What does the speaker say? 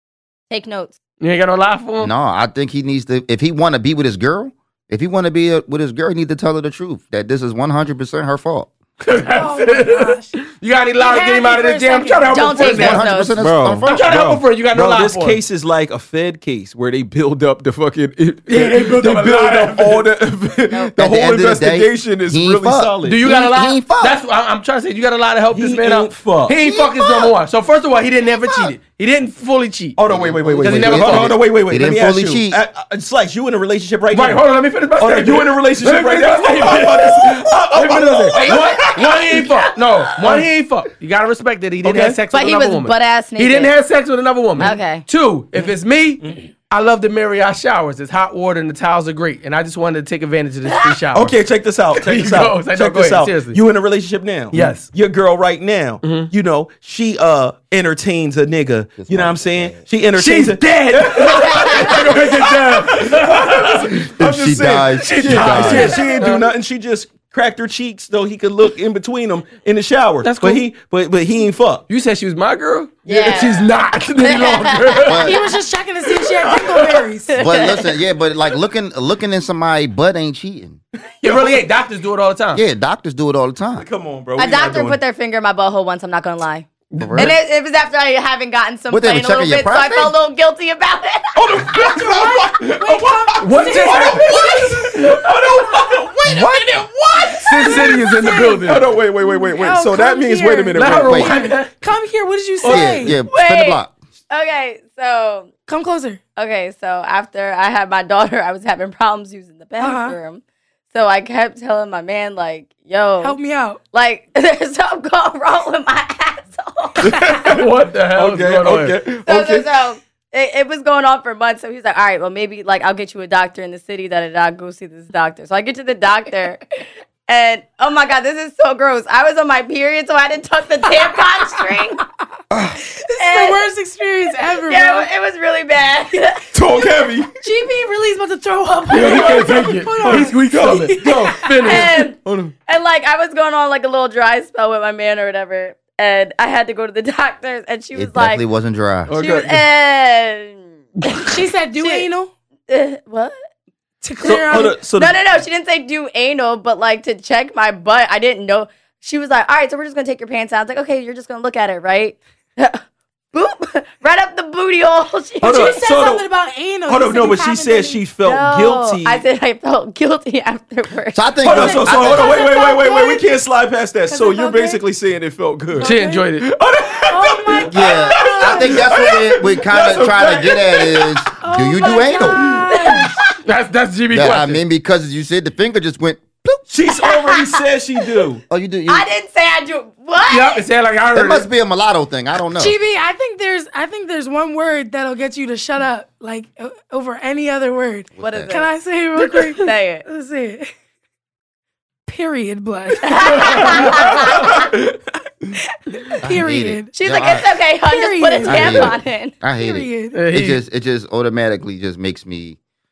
Take notes. You ain't got no lie Oh. for him. no. I think he needs to if he want to be with his girl. If he want to be uh with his girl, he need to tell her the truth that this is one hundred percent her fault. Oh my gosh. You got any lie to get him out of this jam? I'm trying to help Don't him. take One Yes, that. that. hundred percent Bro. her I'm fault. trying to help him for it. You got no Bro, lie this for him. case is like a Fed case where they build up the fucking. Yeah, they build up a lot of all the. the At the whole end of the day, investigation is he really fucked. solid. Do you He- got a lot? he ain't fuck. That's what I- I'm trying to say. You got a lot to help He this man ain't out. fuck. He ain't He fuck is fuck. number one. So first of all, he didn't ever cheated. He didn't fully cheat. Oh no! Wait, wait, wait, wait, Because he wait, never wait, fucked. hold on, wait, wait, He wait. Let didn't me ask fully you. cheat. Uh, uh, Slice, you in a relationship right Wait, now? hold on. Let me finish my Oh no, statement. you in a relationship Let me right finish now? my I'm about statement. to- I'm about what does it? One, one he ain't fuck. No, one he ain't fuck. You gotta respect that he didn't Okay. have sex But with he another was woman. butt-ass He didn't naked. have sex with another woman. Okay. Two, if it's me, I love to marry our showers. It's hot water and the towels are great, and I just wanted to take advantage of this free shower. Okay, check this out. Check you this go. out. Say no, Check go this ahead. out. Seriously. You in a relationship now? Yes. Your girl right now. You know she uh entertains a nigga. you know what I'm saying? She entertains. She's a- dead. I'm She just saying, dies. She dies. Yeah, she didn't Um, do nothing. She just cracked her cheeks so he could look in between them in the shower. That's But cool. he, but but he ain't fuck. you said she was my girl? Yeah. She's not. He was just checking to see if she had dingleberries. But listen, yeah, but like looking looking in somebody's butt ain't cheating. it really ain't. Doctors do it all the time. Yeah, doctors do it all the time. Come on, bro. A doctor put their finger in my butthole once. I'm not gonna lie. And it, it was after I haven't gotten some What, they were plane a little checking your bit, so I prostate? felt a little guilty about it. Oh, What just happened? Wait a minute. What? Sin City is in the building. Oh no! Wait, wait, wait, wait, wait. Oh, so that come means, here. wait a minute. Oh, Let her Wait, Wait. rewind. Come here. What did you Yeah, say? yeah, spin the Wait. block. Okay, so Come closer. okay, so after I had my daughter, I was having problems using the Uh-huh. bathroom. So I kept telling my man, like, yo, Help me out. Like, there's something going wrong with my asshole. What the hell? is Okay, going on here? okay, So, so, okay. so it, it was going on for months. So he's like, all right, well, maybe like I'll get you a doctor in the city. Da da da. Go see this doctor. So I get to the doctor. And oh my god, this is so gross. I was on my period, so I had to tuck the tampon string. This is the worst experience ever, Yeah, bro. it was really bad. Talk heavy. GB really is about to throw up. He can't take it. Hold on. Oh, He's we coming. Go finish. and, and like I was going on like a little dry spell with my man or whatever, and I had to go to the doctor, and she was It like, definitely wasn't dry. she was, and She said, "Do Shit. anal uh, what? to So, clear hold out." up, so No, no, no. She didn't say do anal, but like to check my butt. I didn't know. She was like, all right, so we're just gonna take your pants out. I was like, okay, you're just gonna look at it, right? Boop, right up the booty hole. She, Hold She up, said so the- something about anal. hold You up, said no, you but she haven't said done she it. felt No. guilty. I said I felt guilty afterwards. So I think. Hold on, so, so I hold think- on, wait, wait, wait, wait, wait. We good? can't slide past that. So it you're felt good? basically saying it felt good. She enjoyed it. Oh my god. Yeah, I think that's what we, we kind of trying to get at is do you Oh do Oh my anal? gosh. That's that's GB That- I question. mean, because you said the finger just went. bloop. She's already said she do. Oh, you do. You, I didn't say I do. What? Yep, it sounded like I it heard must it. be a mulatto thing. I don't know. GB, I think there's I think there's one word that'll get you to shut up like o- over any other word. What is Can it? I say it real quick? Say it. Let's see it. Period blood. Period. She's No, like, I- it's okay, hon. Just put a I Period. tampon in. I hate it. Period. Yeah, It he- just it just automatically just makes me